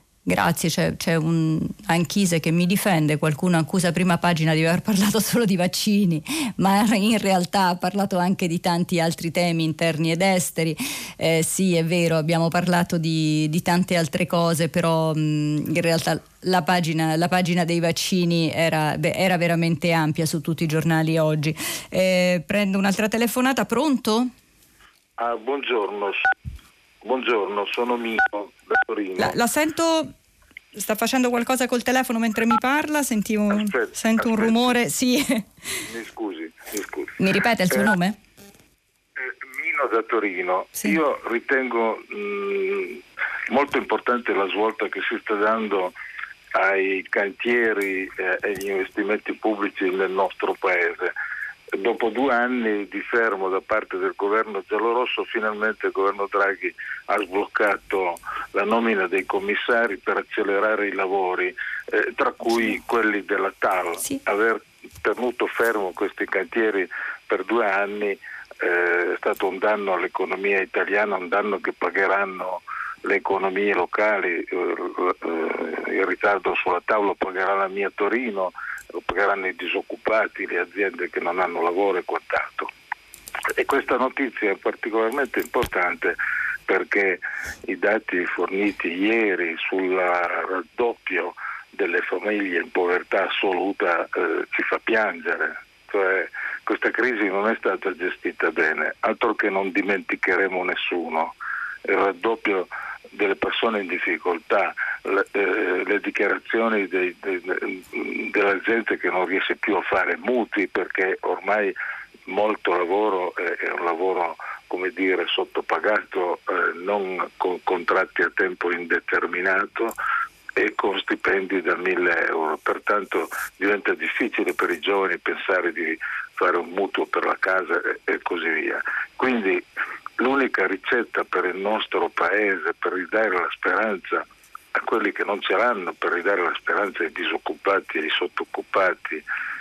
Grazie, c'è, c'è un Anchise che mi difende, qualcuno accusa prima pagina di aver parlato solo di vaccini, ma in realtà ha parlato anche di tanti altri temi interni ed esteri. Eh, sì, è vero, abbiamo parlato di, di tante altre cose, però mh, in realtà la pagina, la pagina, dei vaccini era, beh, era, veramente ampia su tutti i giornali oggi. Eh, prendo un'altra telefonata, pronto? Ah, buongiorno. buongiorno, sono Mino da Torino. La, la sento sta facendo qualcosa col telefono mentre mi parla? Senti un, aspetta, sento aspetta. un rumore? Sì. Mi scusi, mi scusi. Mi ripete il suo eh, nome? Eh, Mino da Torino. Sì. Io ritengo mh, mm, molto importante la svolta che si sta dando ai cantieri e eh, agli investimenti pubblici nel nostro paese dopo due anni di fermo da parte del governo giallorosso, finalmente il governo Draghi ha sbloccato la nomina dei commissari per accelerare i lavori, eh, tra cui quelli della TAL. Sì. Aver tenuto fermo questi cantieri per due anni eh, è stato un danno all'economia italiana, un danno che pagheranno le economie locali, eh, eh il ritardo sulla tavola pagherà la mia Torino lo pagheranno i disoccupati, le aziende che non hanno lavoro e quant'altro. E questa notizia è particolarmente importante perché i dati forniti ieri sul raddoppio delle famiglie in povertà assoluta eh, ci fa piangere. Cioè, questa crisi non è stata gestita bene, altro che non dimenticheremo nessuno. Il raddoppio delle persone in difficoltà, le, eh, le dichiarazioni dei, dei, della gente che non riesce più a fare mutui perché ormai molto lavoro è, è un lavoro come dire sottopagato, eh, non con contratti a tempo indeterminato e con stipendi da 1000 euro. Pertanto diventa difficile per i giovani pensare di fare un mutuo per la casa e, e così via. Quindi l'unica ricetta per il nostro paese, per ridare la speranza a quelli che non ce l'hanno, per ridare la speranza ai disoccupati, ai sottoccupati